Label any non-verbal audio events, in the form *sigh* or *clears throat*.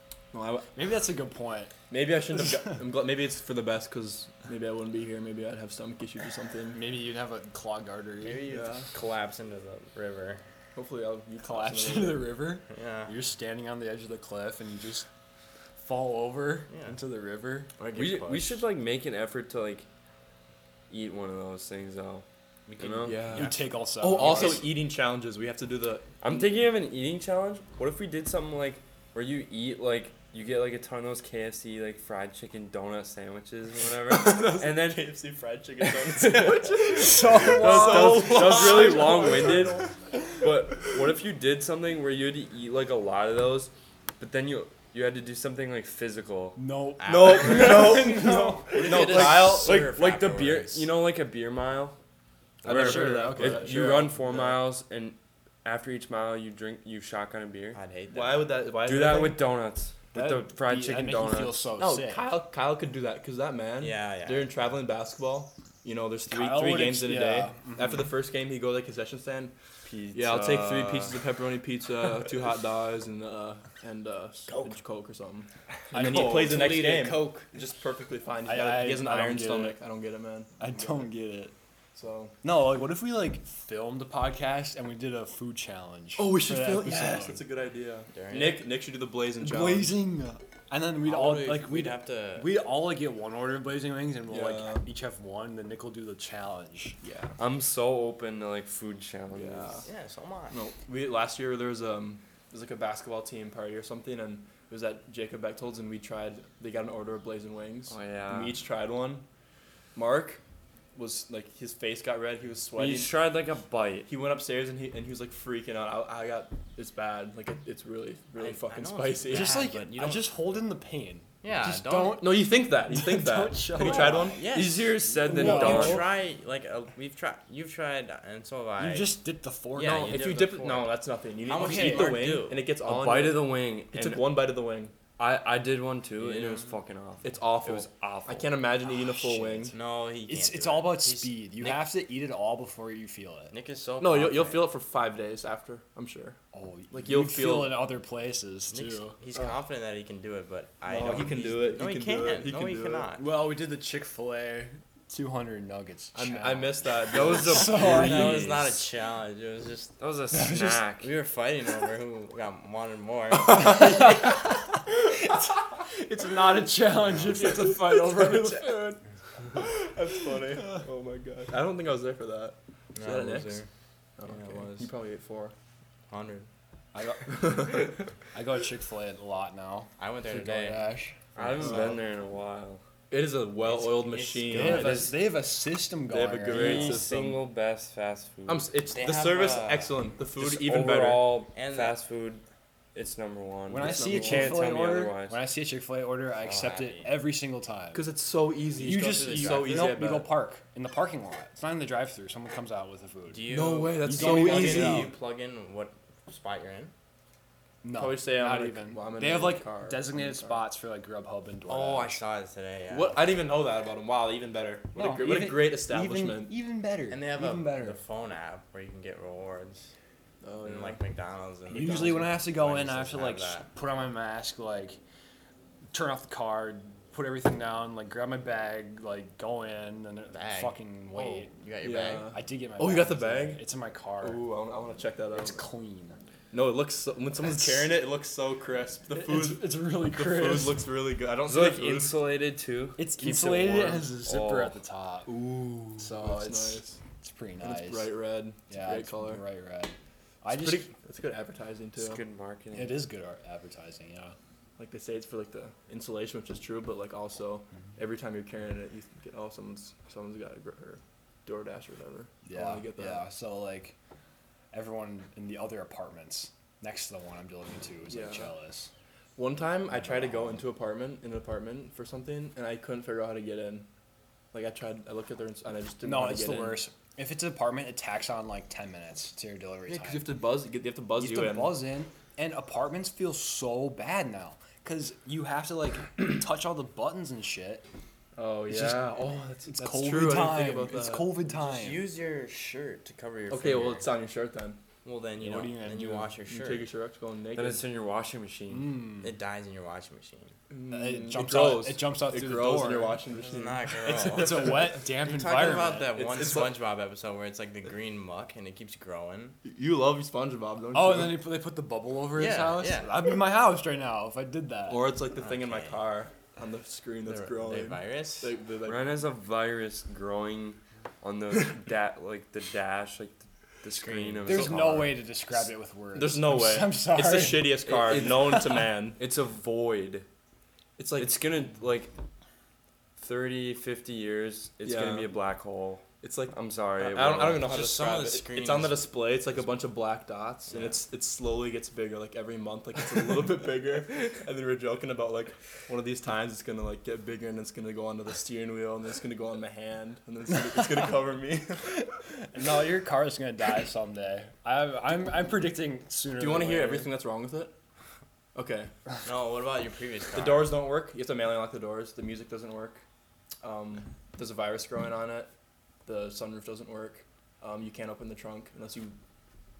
No, I, Maybe that's a good point. maybe I shouldn't *laughs* have. Got, I'm glad, maybe it's for the best because maybe I wouldn't be here. Maybe I'd have stomach issues or something. Maybe you'd have a clogged artery. Maybe you uh, Yeah. collapse into the river. Hopefully, I'll you collapse into the river. Yeah. You're standing on the edge of the cliff and you just fall over Yeah. into the river. We, we should like make an effort to like eat one of those things though. *laughs* We You could- know? Yeah. You take all seven. Oh, of also *laughs* us. eating challenges. We have to do the. I'm thinking of an eating challenge. What if we did something like where you eat like you get like a ton of those KFC like fried chicken donut sandwiches or whatever, and then KFC fried chicken *laughs* donuts. so that was, long. that was- that was *laughs* really long winded. But what if you did something where you had to eat like a lot of those, but then you you had to do something like physical. No. No, *laughs* no, No. no, It is like, like served like the beer, afterwards. you know, like a beer mile. I've Where never heard of that. Okay. if you run four miles, and after each mile you drink, you shotgun a beer. I'd hate that. Why would that? Why Do would that with donuts, with *laughs* That'd the fried be- chicken that'd make you feel donuts. so No, sick. Oh, Kyle. Kyle could do that because that man. Yeah, yeah. During traveling basketball, you know, there's three Kyle three would games ex- in a yeah, mm-hmm. day. After the first game, he go to the concession stand. Yeah, I'll take three pieces of pepperoni pizza, *laughs* two hot dogs, and uh and uh coke, and coke or something. And then he Coke. plays the next Liter game. Coke. Just perfectly fine. He's I- got a- I- he has an I don't iron get stomach. I don't get it, man. I don't get it. So No, like what if we like filmed a podcast and we did a food challenge? Oh, for the Yes, episode? that's a good idea. During Nick, Nick should do the blazing challenge. Blazing. And then we'd How all would we- like we'd we'd have to. we'd all like get one order of blazing wings and we'll Yeah. like each have one. Then Nick will do the challenge. Yeah. I'm so open to like food challenges. Yeah. yeah, so am I. No, we last year there was um there was like a basketball team party or something, and It was at Jacob Bechtold's, and we tried. They got an order of blazing wings. Oh yeah. We each tried one. Mark was like his face got red. He was sweating. He tried like a bite. He went upstairs and he and he was like freaking out. I, I got it's bad. Like it, it's really really I- I fucking know it's spicy. bad. Just like but you I don't- just hold in the pain. Yeah, just don't- No, you think that. You think that. Don't show Have you it. tried one? Yes. Easier said than Well, No. You done. try like uh, we've tried. You've tried, and so have I. You just dip the fork. Yeah, no, you if dip you the dip it, fork. no, that's nothing. You need How to much just eat did the Mark wing, do? and it gets A all. in bite you. of the wing. He and took one bite of the wing. I I did one too, and it was Yeah. fucking awful. It's awful. It was awful. I can't imagine eating a Ah, full shit. wing. no. He can't It's it's do all it. about He's- speed. You Nick- have to eat it all before you feel it. Nick is so. No, you'll, you'll confident. feel it for five days after. I'm sure. Oh, Like, you you'll feel- in other places too. Nick's- he's confident that he can do it, but I No, don't. he can he's- do it. No, He he, can do can't. it. He No, can he do it. *laughs* cannot. Well, we did the Chick Fil A, two hundred nuggets. I, I challenge. missed that. That *laughs* was a Sorry. That was not a breeze. challenge. It was just That was *laughs* a was just- snack. we were fighting over who got *laughs* wanted more. It's not a challenge *laughs* if it's a fight over food. That's funny. Oh my god. I don't think I was there for that. No, that an it was X? her. Oh, Yeah, it was. You probably ate four. Hundred. I go, I go to Chick Fil A a lot now. I went there Through today. DoorDash. I haven't So- been there in a while. It is a well-oiled it's machine. They have, it a, is- they have a system They going. have a right great now. The system. single best fast food. I'm, s- it's They the have, service uh, excellent. The food Just even better. overall, And- fast food, it's number one. When I It's see a number Chick can't Fil A tell me order, otherwise. when I see a Chick Fil A order, I So accept it happy. every single time. Because it's so easy. You just it's you, so easy. Nope, at you go best. park in the parking lot. It's not in the drive-through. Someone comes out with the food. Do you? No way. That's You so don't plug even in- easy. get out. You plug in what spot you're in. No, Probably say I'm not in a- even. well, I'm in they a have like car. designated I'm in a spots for like Grubhub and DoorDash. Oh, I saw it today. Yeah. What? I didn't even know that about him. Wow, even better. What, No, a, gr- what a even- great establishment. Even, even better. And they have even a, better. the phone app where you can get rewards. oh, and yeah. like McDonald's and Usually, when I have to go Mine in, I have just to doesn't like have s- that. put on my mask, like turn off the card, put everything down, like grab my bag, like go in, and then Bag? fucking wait. you got your Yeah. bag. I did get my. Oh, you got the today. bag? It's in my car. Ooh, I wanna- I want to check that out. It's clean. No, it looks so, when someone's It's- carrying it, it looks so crisp. The food, *laughs* It's, it's really the food crisp. looks really good. I don't Is it see the like food. insulated too? it's keeps it insulated. It warm. has a zipper Oh. at the top. Ooh, So that's it's- nice. It's pretty And nice. It's bright red. It's yeah, a great it's color. bright red. I It's just pretty, that's good advertising too. It's good marketing. it is good art advertising. Yeah. Oh, Like they say, it's for like the insulation, which is true, but like also Mm-hmm. every time you're carrying it, you get oh someone's someone's got a gr- or DoorDash or whatever. I Yeah, wanna get that. yeah. So like, everyone in the other apartments next to the one I'm delivering to is like Yeah. jealous. One time I tried to go into apartment in an apartment for something, and I couldn't figure out how to get in. Like I tried, I looked at their ins- and I just didn't. know no, how to it's get the in. worst. If it's an apartment, it tacks on like ten minutes to your delivery Yeah, time. because you have to buzz. You have to buzz You have to in. buzz in, and apartments feel so bad now because you have to like *clears throat* touch all the buttons and shit. Oh It's yeah. just- oh, that's It's that's COVID true. I didn't time. think about It's that. COVID Just time. use your shirt to cover your. Okay, well, finger. it's on your shirt then. well then you Yeah, know what are you then gonna you do? wash your You shirt. take your shirt off, it's going naked. Then it's in your washing machine. Mm. It dies in your washing machine. Mm, It jumps grows. out. It jumps out It through grows the door. in *laughs* your washing It's machine. not grow. It's, it's a *laughs* wet, damp You're talking environment. about that It's- one it's like- SpongeBob episode where it's like the green muck and it keeps growing. You love SpongeBob, don't you? Oh, and then they put, they put the bubble over his Yeah, house. yeah. I'd be in my house right now if I did that. or it's like the thing in my Okay. car on the screen that's the, The growing. virus. They- they, like- Ryan has a virus growing on *laughs* the dat like the dash, like the, the screen of his There's no car. way to describe it with words. there's no I'm way. s- I'm sorry. It's the shittiest car known *laughs* to man. It's a void. It's like it's, it's gonna like 30, 50 years. It's Yeah. gonna be a black hole. like I'm I, sorry. I it don't, I don't will. even know how to Just some of describe the it. It- It's on the screens- display. It's like a bunch of black dots, and Yeah. it's it slowly gets bigger. Like every month, like it's a little bit *laughs* bigger. And they were joking about like one of these times it's gonna like get bigger, and it's gonna go onto the steering wheel, and then it's gonna go on my hand, and then it's gonna, it's gonna cover me. *laughs* No, your car is gonna die someday. I'm, I'm, I'm predicting sooner. Do you want want to to hear *laughs* everything that's wrong with it? Okay. no, what about your previous car? The doors don't work. You have to manually lock the doors. The music doesn't work. Um, there's a virus growing on it. The sunroof doesn't work. Um, you can't open the trunk unless you